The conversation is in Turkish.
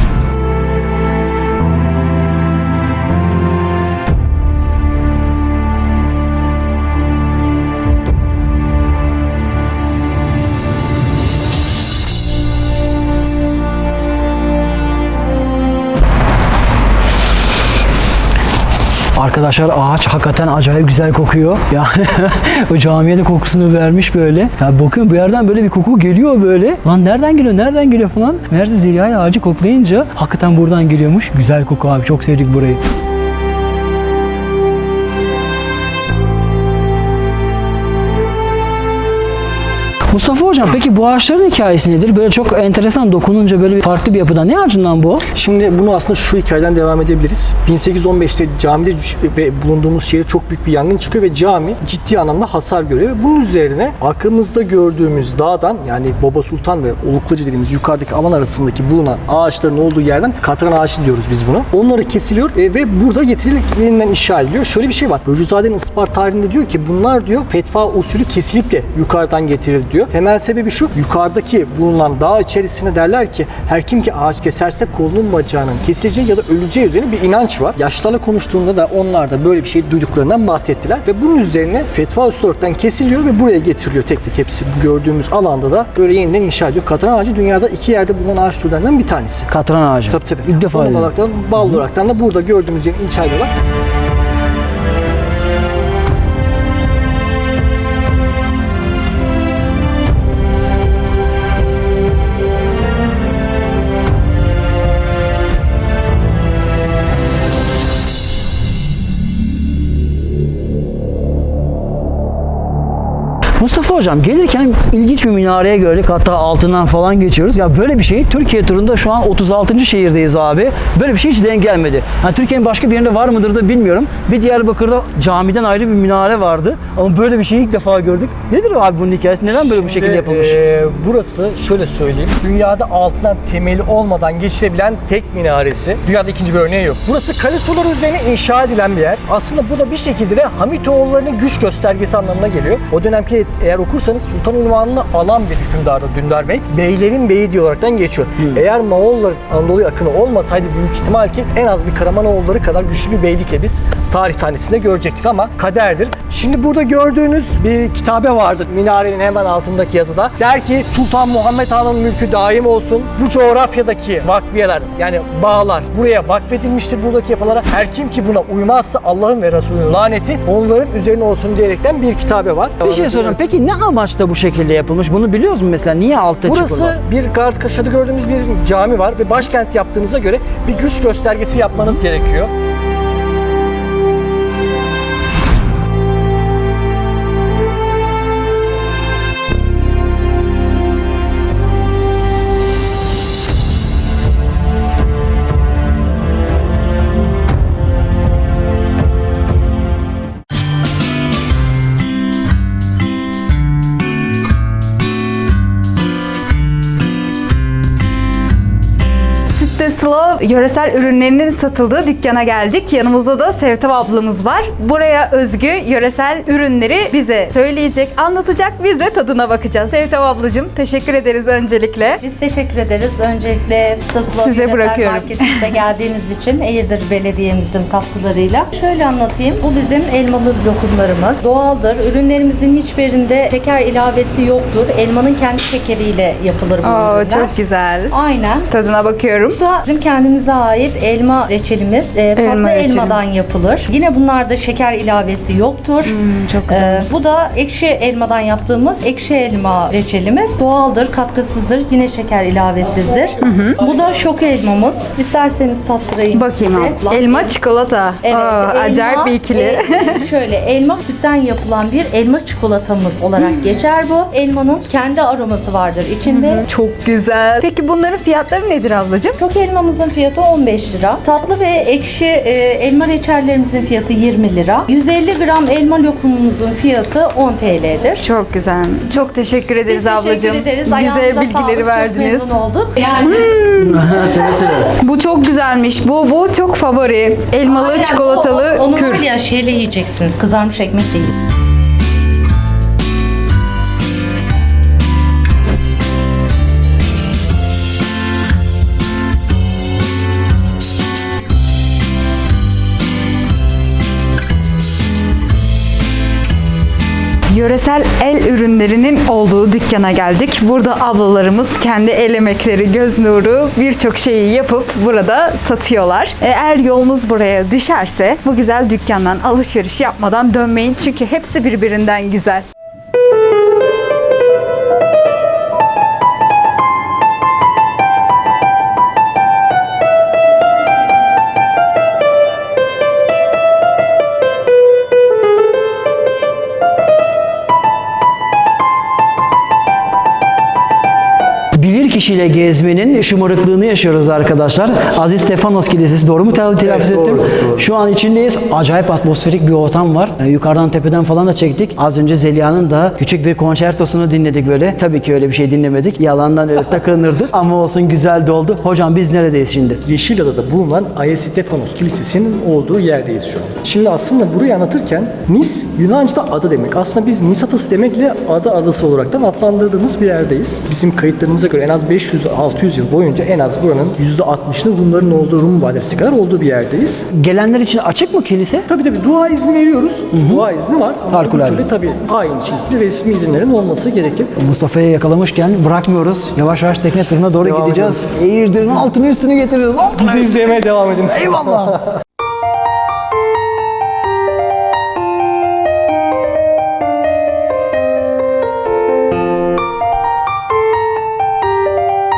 Arkadaşlar ağaç hakikaten acayip güzel kokuyor. Yani o camiye de kokusunu vermiş böyle. Ya bakıyorum bu yerden böyle bir koku geliyor böyle. Lan nereden geliyor nereden geliyor falan. Meğerse Zeliha'yı ağacı koklayınca hakikaten buradan geliyormuş. Güzel koku abi çok sevdik burayı. Mustafa Hocam peki bu ağaçların hikayesi nedir? Böyle çok enteresan dokununca böyle bir farklı bir yapıda. Ne ağacından bu? Şimdi bunu aslında şu hikayeden devam edebiliriz. 1815'te camide ve bulunduğumuz şehirde çok büyük bir yangın çıkıyor ve cami ciddi anlamda hasar görüyor ve bunun üzerine arkamızda gördüğümüz dağdan yani Baba Sultan ve Oluklucu dediğimiz yukarıdaki alan arasındaki bulunan ağaçların olduğu yerden katran ağacı diyoruz biz buna. Onları kesiliyor e, ve burada getirilip yeniden inşa ediliyor. Şöyle bir şey var. Bölücüzade'nin Isparta tarihinde diyor ki bunlar diyor fetva usulü kesilip de yukarıdan getirildi diyor. Getiriyor. Temel sebebi şu. Yukarıdaki bulunan dağ içerisinde derler ki her kim ki ağaç keserse kolunun bacağının kesileceği ya da öleceği üzerine bir inanç var. Yaşlarla konuştuğumda da onlar da böyle bir şey duyduklarından bahsettiler ve bunun üzerine fetva olaraktan kesiliyor ve buraya getiriliyor tek tek hepsi bu gördüğümüz alanda da böyle yeniden inşa ediyor. Katran ağacı dünyada iki yerde bulunan ağaç türlerinden bir tanesi. Katran ağacı. Tabii tabii. İlk defa duydum. olaraktan, da burada gördüğümüz yerin inşa ediyorlar. Hocam gelirken ilginç bir minareye gördük. Hatta altından falan geçiyoruz. Ya böyle bir şey Türkiye turunda şu an 36. şehirdeyiz abi. Böyle bir şey hiç denk gelmedi. Ha, Türkiye'nin başka bir yerinde var mıdır da bilmiyorum. Bir Diyarbakır'da camiden ayrı bir minare vardı. Ama böyle bir şeyi ilk defa gördük. Nedir abi bunun hikayesi? Neden böyle bu şekilde Şimdi, yapılmış? e, burası şöyle söyleyeyim. Dünyada altından temeli olmadan geçilebilen tek minaresi. Dünyada ikinci bir örneği yok. Burası kale suları üzerine inşa edilen bir yer. Aslında bu da bir şekilde de Hamitoğulları'nın güç göstergesi anlamına geliyor. O dönemki eğer okursanız sultan unvanını alan bir hükümdardı Dündar Bey. Beylerin beyi diye olaraktan geçiyor. Eğer Moğolların Anadolu akını olmasaydı büyük ihtimal ki en az bir Karamanoğulları kadar güçlü bir beylikle biz tarih sahnesinde görecektik ama kaderdir. Şimdi burada gördüğünüz bir kitabe vardır minarenin hemen altındaki yazıda. Der ki Sultan Muhammed Han'ın mülkü daim olsun. Bu coğrafyadaki vakfiyeler yani bağlar buraya vakfedilmiştir buradaki yapılara. Her kim ki buna uymazsa Allah'ın ve Resulünün laneti onların üzerine olsun diyerekten bir kitabe var. Bir şey soracağım. Peki ne amaçla bu şekilde yapılmış? Bunu biliyoruz mu mesela? Niye altta çukur Burası var? bir Karkaşa'da gördüğümüz bir cami var ve başkent yaptığınıza göre bir güç göstergesi yapmanız gerekiyor. Slow Yöresel ürünlerinin satıldığı dükkana geldik. Yanımızda da Sevtap ablamız var. Buraya özgü yöresel ürünleri bize söyleyecek, anlatacak. Biz de tadına bakacağız. Sevtap ablacığım teşekkür ederiz öncelikle. Biz teşekkür ederiz. Öncelikle Staslo Size bırakıyorum. Marketimize geldiğiniz için Eğirdir Belediye'mizin katkılarıyla. Şöyle anlatayım. Bu bizim elmalı lokumlarımız. Doğaldır. Ürünlerimizin hiçbirinde şeker ilavesi yoktur. Elmanın kendi şekeriyle yapılır bu Oo, ürünler. çok güzel. Aynen. Tadına bakıyorum. Bu da bizim kendimize ait elma reçelimiz. Ee, tatlı Elma reçeli. elmadan yapılır. Yine bunlarda şeker ilavesi yoktur. Hmm, çok güzel. Ee, bu da ekşi elmadan yaptığımız ekşi elma reçelimiz. Doğaldır, katkısızdır. Yine şeker ilavesizdir. Bu da şok elmamız. İsterseniz tattırayım Bakayım size. Elma çikolata. Evet, Aa, elma, acayip bir ikili. e, şöyle elma sütten yapılan bir elma çikolatamız olarak geçer bu. Elmanın kendi aroması vardır içinde. çok güzel. Peki bunların fiyatları nedir ablacığım? Çok elmamızın fiyatı 15 lira. Tatlı ve ekşi e, elma reçellerimizin fiyatı 20 lira. 150 gram elma lokumumuzun fiyatı 10 TL'dir. Çok güzel. Çok teşekkür ederiz Biz teşekkür ablacığım. ederiz. Bize Ayağınıza bilgileri sağlık. verdiniz. Çok memnun olduk. Yani seve seve. Bu çok güzelmiş. Bu bu çok favori. Elmalı Aynen, çikolatalı o- o- onu kür. var ya şeyle yiyeceksiniz. Kızarmış ekmek değil. Yöresel el ürünlerinin olduğu dükkana geldik. Burada ablalarımız kendi el emekleri, göz nuru birçok şeyi yapıp burada satıyorlar. Eğer yolunuz buraya düşerse bu güzel dükkandan alışveriş yapmadan dönmeyin. Çünkü hepsi birbirinden güzel. Kişiyle gezmenin şımarıklığını yaşıyoruz arkadaşlar. Aziz Stefanos Kilisesi doğru mu tel- telaffuz Evet, ettim? doğru, doğru. Şu an içindeyiz. Acayip atmosferik bir ortam var. Ee, yukarıdan tepeden falan da çektik. Az önce Zeliha'nın da küçük bir konçertosunu dinledik böyle. Tabii ki öyle bir şey dinlemedik. Yalandan öyle takınırdı. Ama olsun güzel de oldu. Hocam biz neredeyiz şimdi? Yeşilada'da bulunan Hagia Stefanos Kilisesi'nin olduğu yerdeyiz şu an. Şimdi aslında burayı anlatırken Nis Yunanca'da ada demek. Aslında biz Nis adası demekle ada adası olaraktan adlandırdığımız bir yerdeyiz. Bizim kayıtlarımıza göre en az 500-600 yıl boyunca en az buranın %60'ının Rumların olduğu Rum vadisi kadar olduğu bir yerdeyiz. Gelenler için açık mı kilise? Tabii tabii dua izni veriyoruz. Dua izni var. Harikulade. türlü tabii ayin için resmi izinlerin olması gerekir. Mustafa'yı yakalamışken bırakmıyoruz. Yavaş yavaş tekne turuna doğru Devam gideceğiz. Eğirdir'in altını üstünü getiriyoruz. Altını Bizi izlemeye devam edin. Eyvallah.